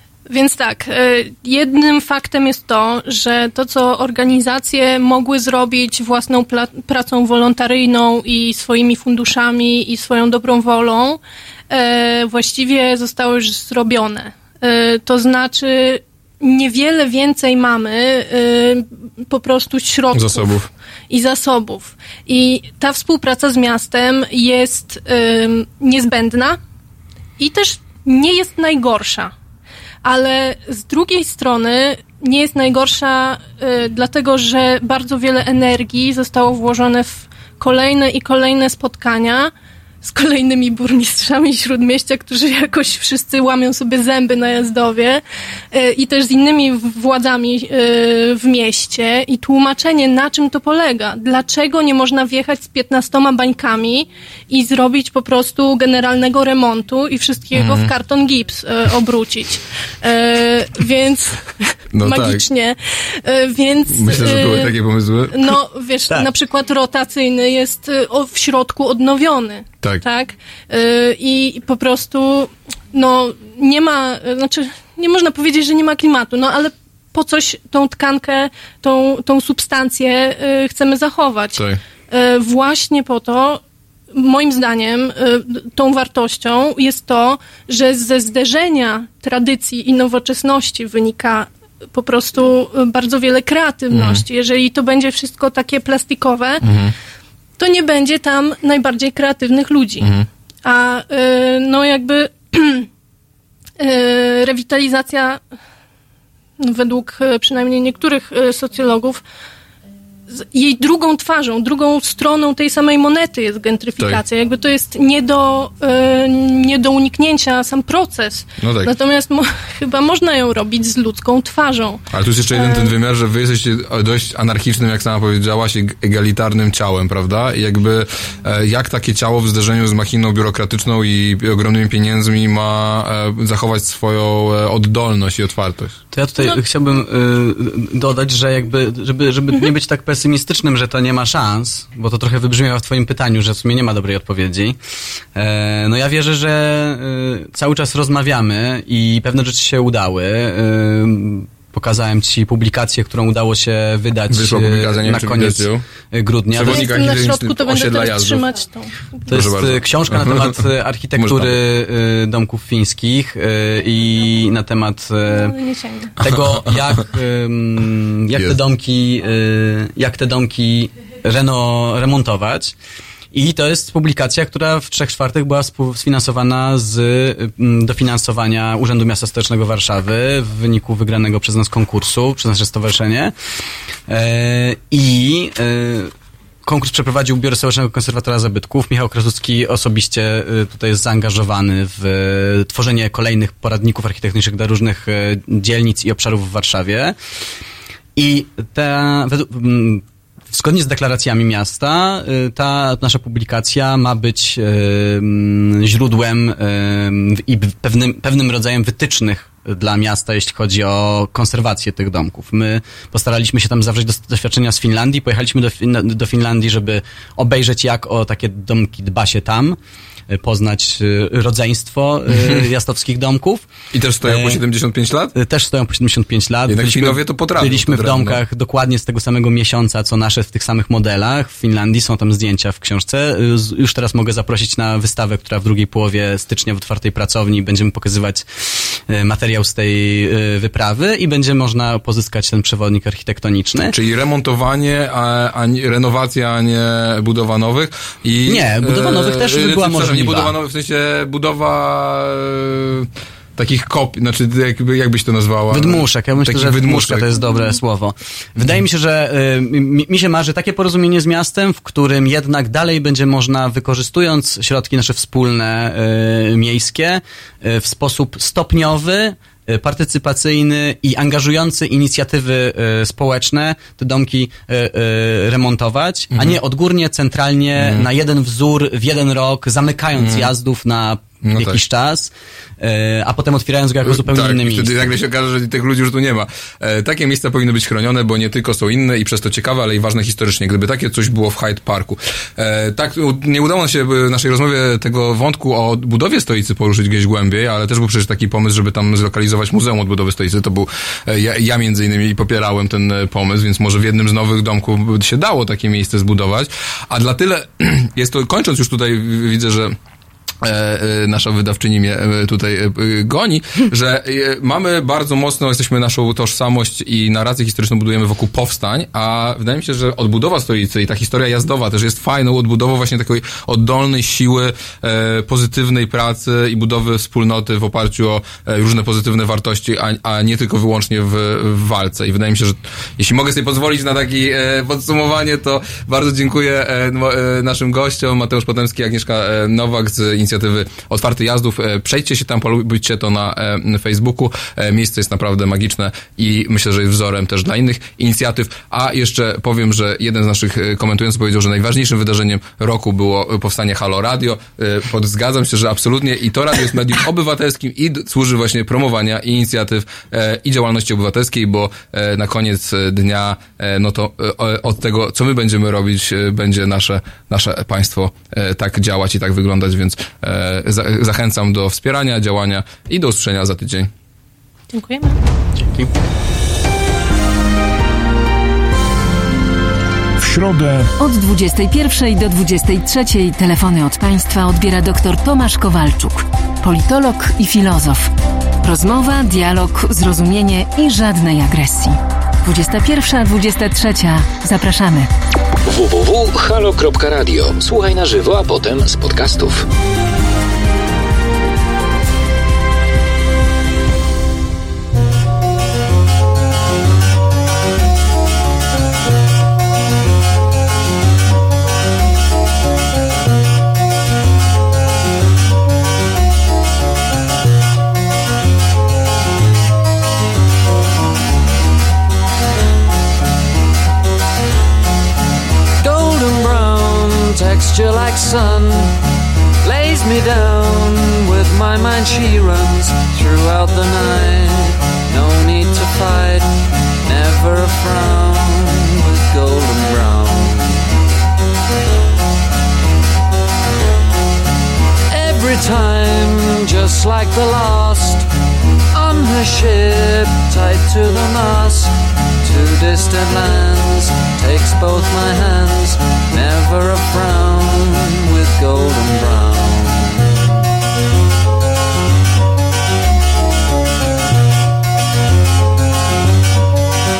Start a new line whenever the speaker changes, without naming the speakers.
Więc tak, e, jednym faktem jest to, że to, co organizacje mogły zrobić własną pracą wolontaryjną i swoimi funduszami i swoją dobrą wolą, e, właściwie zostało już zrobione. To znaczy, niewiele więcej mamy e, po prostu środków
Zasobów.
i zasobów. I ta współpraca z miastem jest ym, niezbędna i też nie jest najgorsza. Ale z drugiej strony nie jest najgorsza y, dlatego, że bardzo wiele energii zostało włożone w kolejne i kolejne spotkania z kolejnymi burmistrzami śródmieścia, którzy jakoś wszyscy łamią sobie zęby na jazdowie y, i też z innymi władzami y, w mieście i tłumaczenie na czym to polega. Dlaczego nie można wjechać z 15 bańkami i zrobić po prostu generalnego remontu i wszystkiego
Mhm.
w karton gips y, obrócić. Więc
No tak.
magicznie. Y, więc
Myślę, że były takie pomysły.
no, wiesz,
Tak.
na przykład rotacyjny jest w środku odnowiony.
Tak.
Tak? Y, I po prostu, no, nie ma, znaczy, nie można powiedzieć, że nie ma klimatu, no, ale po coś tą tkankę, tą, tą substancję y, chcemy zachować.
Tak.
Y, Właśnie po to, moim zdaniem, tą wartością jest to, że ze zderzenia tradycji i nowoczesności wynika po prostu bardzo wiele kreatywności. Jeżeli to będzie wszystko takie plastikowe,
Mhm.
To nie będzie tam najbardziej kreatywnych ludzi.
Mhm.
A y, no jakby y, rewitalizacja według y, przynajmniej niektórych socjologów jej drugą twarzą, drugą stroną tej samej monety jest gentryfikacja. Jakby to jest nie do, y, nie do uniknięcia sam proces.
No tak.
Natomiast mo- chyba można ją robić z ludzką twarzą.
Ale tu jest jeszcze jeden
E,
ten wymiar, że wy jesteście dość anarchicznym, jak sama powiedziałaś, eg- egalitarnym ciałem, prawda? I jakby e, jak takie ciało w zderzeniu z machiną biurokratyczną i ogromnymi pieniędzmi ma e, zachować swoją e, oddolność i otwartość?
To ja tutaj
No.
chciałbym y, dodać, że jakby, żeby, żeby
Mhm.
nie być tak pesymistycznym, że to nie ma szans, bo to trochę wybrzmiewa w twoim pytaniu, że w sumie nie ma dobrej odpowiedzi. E, no ja wierzę, że y, cały czas rozmawiamy i pewne rzeczy się udały. Pokazałem ci publikację, którą udało się wydać
wiem,
na koniec grudnia.
Przewodnik
jestem na środku, to będę teraz
jazdów.
trzymać tą.
To jest
bardzo.
y, książka na temat y, architektury domków fińskich i na temat
No,
tego, jak, jak te
Jest.
domki, jak te domki reno, remontować. I to jest publikacja, która w trzech czwartych była sfinansowana z ym, dofinansowania Urzędu Miasta Stołecznego Warszawy w wyniku wygranego przez nas konkursu, przez nasze stowarzyszenie. E, I e, Konkurs przeprowadził Biuro Stołecznego Konserwatora Zabytków. Michał Krasucki osobiście y, tutaj jest zaangażowany w tworzenie kolejnych poradników architektonicznych dla różnych dzielnic i obszarów w Warszawie. I ta, według, mm, zgodnie z deklaracjami miasta, y, ta nasza publikacja ma być y, mm, źródłem y, i pewnym, pewnym rodzajem wytycznych dla miasta, jeśli chodzi o konserwację tych domków. My postaraliśmy się tam zawrzeć do, doświadczenia z Finlandii. Pojechaliśmy do, do Finlandii, żeby obejrzeć, jak o takie domki dba się tam. E, poznać e, rodzeństwo e, jastowskich domków.
I też stoją po
E,
75 lat?
E, Też stoją po 75 lat.
Jednak Finowie to potrafią,
Byliśmy w domkach dokładnie z tego samego miesiąca, co nasze w tych samych modelach. W Finlandii są tam zdjęcia w książce. Y, Już teraz mogę zaprosić na wystawę, która w drugiej połowie stycznia w otwartej pracowni. Będziemy pokazywać y, materiał z tej y, wyprawy i będzie można pozyskać ten przewodnik architektoniczny.
Czyli remontowanie, a, a nie, renowacja, a nie budowa nowych. I,
Nie, budowa nowych też by była
przepraszam, Nie
możliwa.
budowa nowych, w sensie budowa e, takich kopii, znaczy jakby, jak byś to nazwała?
Wydmuszek, ja myślę, że wydmuszka
wydmuszek.
to jest dobre słowo. Wydaje mi się, że y, mi, mi się marzy takie porozumienie z miastem, w którym jednak dalej będzie można, wykorzystując środki nasze wspólne, y, miejskie, y, w sposób stopniowy, partycypacyjny i angażujący inicjatywy y, społeczne te domki y, y, remontować, a
Mhm.
nie odgórnie, centralnie, na jeden wzór, w jeden rok, zamykając
Mhm.
jazdów na
No
jakiś czas, y, a potem otwierając go jako zupełnie
tak,
inne miejsce.
wtedy nagle się okaże, że tych ludzi już tu nie ma. E, takie miejsca powinny być chronione, bo nie tylko są inne i przez to ciekawe, ale i ważne historycznie. Gdyby takie coś było w Hyde Parku. E, tak, nie udało nam się w naszej rozmowie tego wątku o budowie stolicy poruszyć gdzieś głębiej, ale też był przecież taki pomysł, żeby tam zlokalizować Muzeum Odbudowy Stolicy. To był, e, ja, ja między innymi popierałem ten e, pomysł, więc może w jednym z nowych domków by się dało takie miejsce zbudować. A dla tyle jest to, kończąc już tutaj, widzę, że e, e, nasza wydawczyni mnie e, tutaj e, e, goni, że e, mamy bardzo mocno, jesteśmy naszą tożsamość i narrację historyczną budujemy wokół powstań, a wydaje mi się, że odbudowa stolicy i ta historia jazdowa też jest fajną odbudową właśnie takiej oddolnej siły, e, pozytywnej pracy i budowy wspólnoty w oparciu o e, różne pozytywne wartości, a, a nie tylko wyłącznie w, w walce. I wydaje mi się, że jeśli mogę sobie pozwolić na takie e, podsumowanie, to bardzo dziękuję e, e, naszym gościom, Mateusz Potemski, Agnieszka e, Nowak z inicjatywy Otwarty Jazdów. E, przejdźcie się tam, polubujcie to na e, Facebooku. E, miejsce jest naprawdę magiczne i myślę, że jest wzorem też dla innych inicjatyw. A jeszcze powiem, że jeden z naszych komentujących powiedział, że najważniejszym wydarzeniem roku było powstanie Halo Radio. Zgadzam się, że absolutnie i to radio jest medium obywatelskim i służy właśnie promowania inicjatyw i działalności obywatelskiej, bo na koniec dnia, no to od tego, co my będziemy robić, będzie nasze, nasze państwo tak działać i tak wyglądać, więc zachęcam do wspierania, działania i do usłyszenia za tydzień.
Dziękujemy.
Dzięki.
W środę
Od 21 do 23 telefony od państwa odbiera dr Tomasz Kowalczuk, politolog i filozof. Rozmowa, dialog, zrozumienie i żadnej agresji. 21-23. Zapraszamy.
www.halo.radio. Słuchaj na żywo, a potem z podcastów.
Texture like sun lays me down with my mind. She runs throughout the night. No need to fight never a frown with golden brown. Every time just like the last on her ship tied to the mast to distant lands takes both my hands never a frown with golden brown